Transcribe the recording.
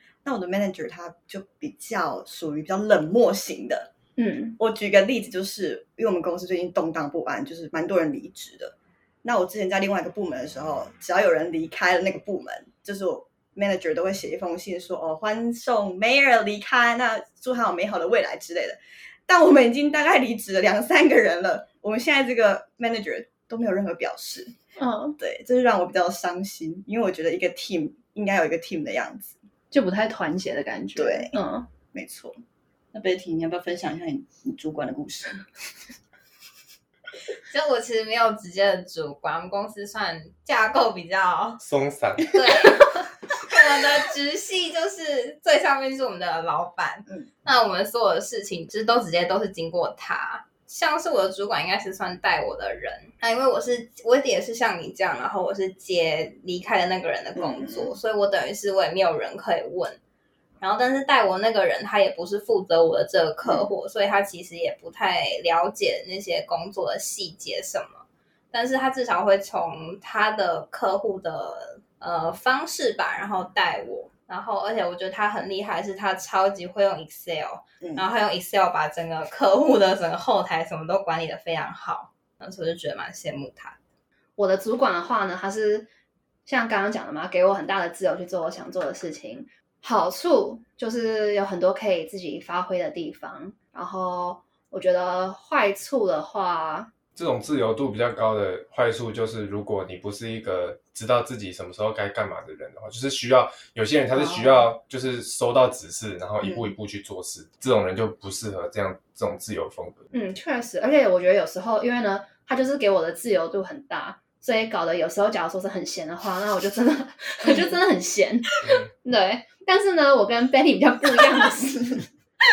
那我的 manager 他就比较属于比较冷漠型的，嗯我举个例子，就是因为我们公司最近动荡不安，就是蛮多人离职的。那我之前在另外一个部门的时候，只要有人离开了那个部门，就是我 manager 都会写一封信说：“哦，欢送 mayor 离开，那祝他有美好的未来之类的。”但我们已经大概离职了两三个人了，我们现在这个 manager 都没有任何表示。嗯，对，这就让我比较伤心，因为我觉得一个 team 应该有一个 team 的样子。就不太团结的感觉。对嗯，没错。那 Betty，你要不要分享一下你你主管的故事？就我其实没有直接的主管，我们公司算架构比较松散，对，我们的直系就是最上面是我们的老板，嗯那我们所有的事情就是都直接都是经过他。像是我的主管应该是算带我的人，那因为我是我也是像你这样，然后我是接离开的那个人的工作，所以我等于是我也没有人可以问。然后，但是带我那个人他也不是负责我的这个客户，所以他其实也不太了解那些工作的细节什么。但是他至少会从他的客户的呃方式吧，然后带我。然后，而且我觉得他很厉害，是他超级会用 Excel，、嗯然后他用 Excel 把整个客户的整个后台什么都管理的非常好。当时我就觉得蛮羡慕他。我的主管的话呢，他是像刚刚讲的嘛，给我很大的自由去做我想做的事情。好处就是有很多可以自己发挥的地方，然后我觉得坏处的话，这种自由度比较高的坏处就是，如果你不是一个知道自己什么时候该干嘛的人的话，就是需要有些人他是需哦要就是收到指示，然后一步一步去做事，这种人就不适合这样这种自由风格。嗯，确实，而且我觉得有时候，因为呢，他就是给我的自由度很大，所以搞得有时候，假如说是很闲的话，那我就真的， 我就真的很闲。 对，但是呢，我跟 Betty 比较不一样的是，是